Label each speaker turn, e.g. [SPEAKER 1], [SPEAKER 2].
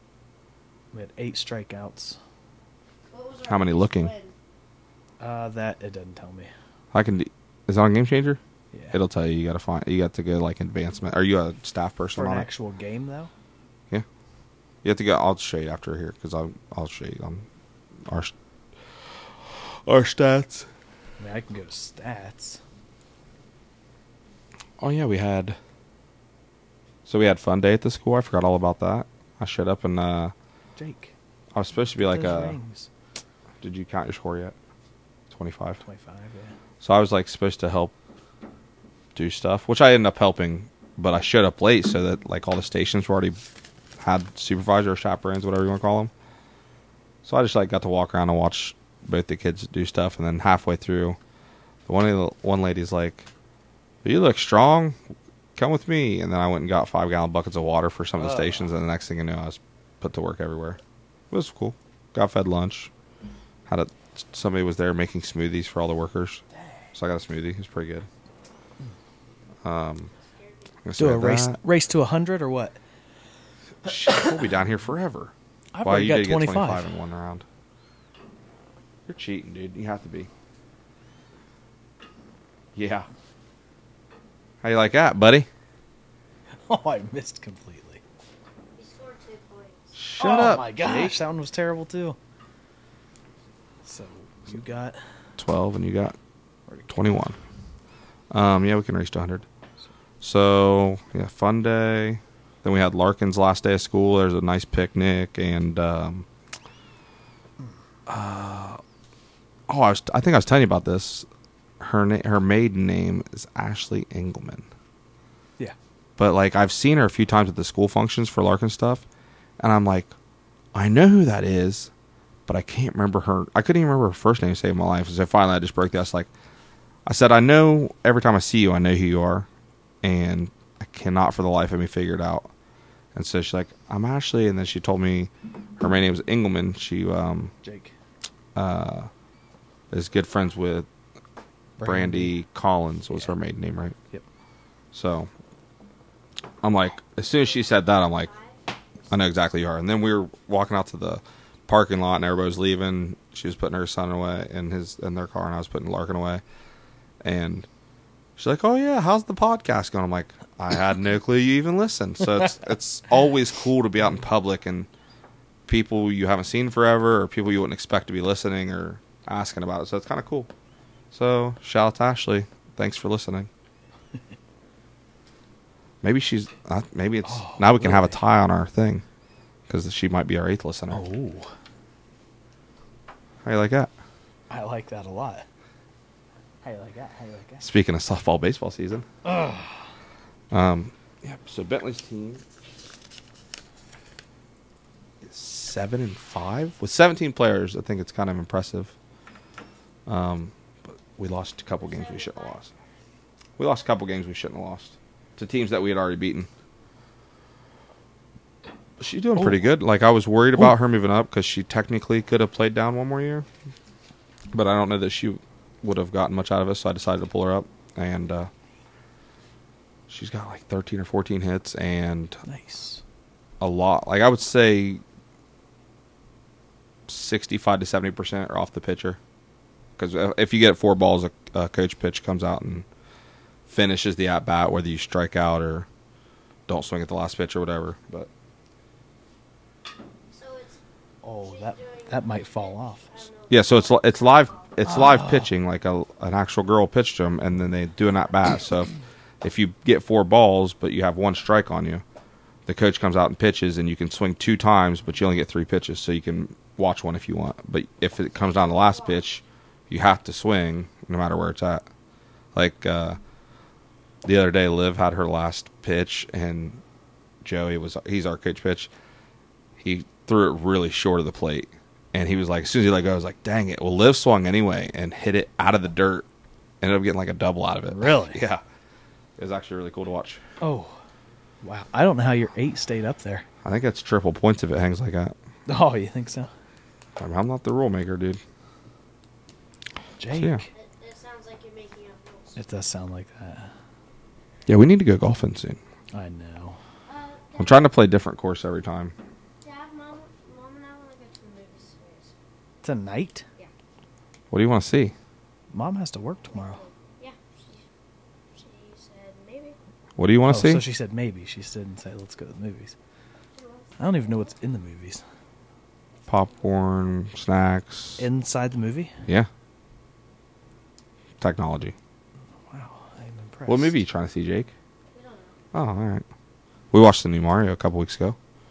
[SPEAKER 1] We had eight strikeouts.
[SPEAKER 2] What was our
[SPEAKER 3] How many
[SPEAKER 2] first
[SPEAKER 3] looking?
[SPEAKER 2] win?
[SPEAKER 1] Uh, that it doesn't tell me.
[SPEAKER 3] I can. Do, is it on Game Changer?
[SPEAKER 1] Yeah.
[SPEAKER 3] It'll tell you. You got to find. You got to go like advancement. Are you a staff person
[SPEAKER 1] for an
[SPEAKER 3] on it?
[SPEAKER 1] actual game though.
[SPEAKER 3] Yeah. You have to go. I'll show you after here because I'll I'll show you on our s- our stats.
[SPEAKER 1] I mean, I can go to stats.
[SPEAKER 3] Oh yeah, we had. So we had fun day at the school. I forgot all about that. I showed up and uh,
[SPEAKER 1] Jake,
[SPEAKER 3] I was supposed to be like
[SPEAKER 1] those
[SPEAKER 3] a.
[SPEAKER 1] rings.
[SPEAKER 3] Did you count your score yet? Twenty five.
[SPEAKER 1] twenty-five. Yeah,
[SPEAKER 3] So I was like supposed to help do stuff, which I ended up helping, but I showed up late so that like all the stations were already had supervisor or chaperones, whatever you want to call them. So I just like got to walk around and watch both the kids do stuff, and then halfway through, the one of the- one lady's like, "You look strong, come with me." And then I went and got five gallon buckets of water for some of the
[SPEAKER 1] Oh.
[SPEAKER 3] stations, and the next thing I knew, I was put to work everywhere. It was cool. Got fed lunch. Had a somebody was there making smoothies for all the workers, so I got a smoothie. It's pretty good.
[SPEAKER 1] Hmm.
[SPEAKER 3] Um, let's
[SPEAKER 1] do
[SPEAKER 3] see
[SPEAKER 1] a
[SPEAKER 3] about
[SPEAKER 1] race
[SPEAKER 3] that.
[SPEAKER 1] race to hundred or what?
[SPEAKER 3] Shit, we'll be down here forever.
[SPEAKER 1] I've
[SPEAKER 3] Well,
[SPEAKER 1] already
[SPEAKER 3] you
[SPEAKER 1] got
[SPEAKER 3] did get
[SPEAKER 1] 25.
[SPEAKER 3] 25 in one round. You're cheating, dude. You have to be. Yeah. How you like that, buddy?
[SPEAKER 1] Oh, I missed completely.
[SPEAKER 2] He scored two points.
[SPEAKER 3] Shut
[SPEAKER 1] oh
[SPEAKER 3] up.
[SPEAKER 1] my gosh, that one was terrible too. So you got
[SPEAKER 3] 12 and you got 21. Um, yeah, we can reach to 100. So, yeah, fun day. Then we had Larkin's last day of school. There's a nice picnic and um, uh, oh, I, was, I think I was telling you about this. Her na- her maiden name is Ashley Engelman,
[SPEAKER 1] Yeah.
[SPEAKER 3] but like I've seen her a few times at the school functions for Larkin stuff, and I'm like, I know who that is, but I can't remember her. I couldn't even remember her first name. Saved my life. So finally, I just broke that. It's like, I said, I know every time I see you, I know who you are, and I cannot for the life of me figure it out. And so she's like, I'm Ashley, and then she told me her main name is Engelman. She um,
[SPEAKER 1] Jake.
[SPEAKER 3] uh, is good friends with Brandy, Collins was
[SPEAKER 1] Yeah.
[SPEAKER 3] her maiden name, right?
[SPEAKER 1] Yep.
[SPEAKER 3] So I'm like, as soon as she said that, I'm like, I know exactly who you are. And then we were walking out to the parking lot, and everybody was leaving. She was putting her son away in his in their car, and I was putting Larkin away. And she's like, "Oh yeah, how's the podcast going?" I'm like, "I had no clue you even listened." So it's it's always cool to be out in public and people you haven't seen forever, or people you wouldn't expect to be listening or asking about it. So it's kind of cool. So shout out to Ashley. Thanks for listening. Maybe she's uh, maybe it's
[SPEAKER 1] Oh,
[SPEAKER 3] now we can have a
[SPEAKER 1] really?
[SPEAKER 3] tie on our thing because she might be our eighth listener.
[SPEAKER 1] Oh,
[SPEAKER 3] How you like that?
[SPEAKER 1] I like that a lot. How you like that? How you like that?
[SPEAKER 3] Speaking of softball baseball season. Um, yep. So Bentley's team is seven and five with seventeen players. I think it's kind of impressive. Um, but we lost a couple games we shouldn't have lost. We lost a couple games we shouldn't have lost to teams that we had already beaten. She's doing pretty good. Like I was worried about her moving up because she technically could have played down one more year, but I don't know that she would have gotten much out of it. So I decided to pull her up, and uh, she's got like 13 or 14 hits and
[SPEAKER 1] Nice.
[SPEAKER 3] a lot. Like I would say, 65 to 70 percent are off the pitcher, because if you get four balls, a, a coach pitch comes out and finishes the at bat, whether you strike out or don't swing at the last pitch or whatever. But
[SPEAKER 2] So it's.
[SPEAKER 1] Oh, that that might fall off.
[SPEAKER 2] I don't know.
[SPEAKER 3] Yeah, so it's li- it's live it's
[SPEAKER 1] Ah.
[SPEAKER 3] live pitching like a an actual girl pitched them, and then they do an at bat. So if, if you get four balls but you have one strike on you, the coach comes out and pitches, and you can swing two times, but you only get three pitches, so you can watch one if you want. But if it comes down to the last pitch, you have to swing no matter where it's at. Like uh, the other day, Liv had her last pitch, and Joey was he's our coach pitch. He threw it really short of the plate, and he was like, as soon as he let go, I was like, dang it. Well, Liv swung anyway and hit it out of the dirt. Ended up getting like a double out of it.
[SPEAKER 1] Really?
[SPEAKER 3] yeah. It was actually really cool to watch.
[SPEAKER 1] Oh, wow. I don't know how your eight stayed up there.
[SPEAKER 3] I think that's triple points if it hangs like that.
[SPEAKER 1] Oh, you think so?
[SPEAKER 3] I mean, I'm not the rule maker, dude.
[SPEAKER 1] Jake.
[SPEAKER 3] yeah.
[SPEAKER 2] It, it sounds like you're making up rules.
[SPEAKER 1] It does sound like that.
[SPEAKER 3] Yeah, we need to go golfing soon.
[SPEAKER 1] I know.
[SPEAKER 2] Uh,
[SPEAKER 3] I'm trying to play a different course every time.
[SPEAKER 2] Dad, mom, mom and I want to go to the movies. first.
[SPEAKER 1] Tonight?
[SPEAKER 2] Yeah.
[SPEAKER 3] What do you want to see?
[SPEAKER 1] Mom has to work tomorrow.
[SPEAKER 2] Yeah. She, she said maybe.
[SPEAKER 3] What do you want to see?
[SPEAKER 1] Oh, so she said maybe. She didn't say let's go to the movies. I don't even know what's in the movies.
[SPEAKER 3] Popcorn, snacks.
[SPEAKER 1] Inside the movie?
[SPEAKER 3] yeah. Technology.
[SPEAKER 1] Wow, I'm impressed.
[SPEAKER 3] What movie are you trying to see, Jake?
[SPEAKER 2] We don't know.
[SPEAKER 3] Oh, all right. We watched the new Mario a couple weeks ago.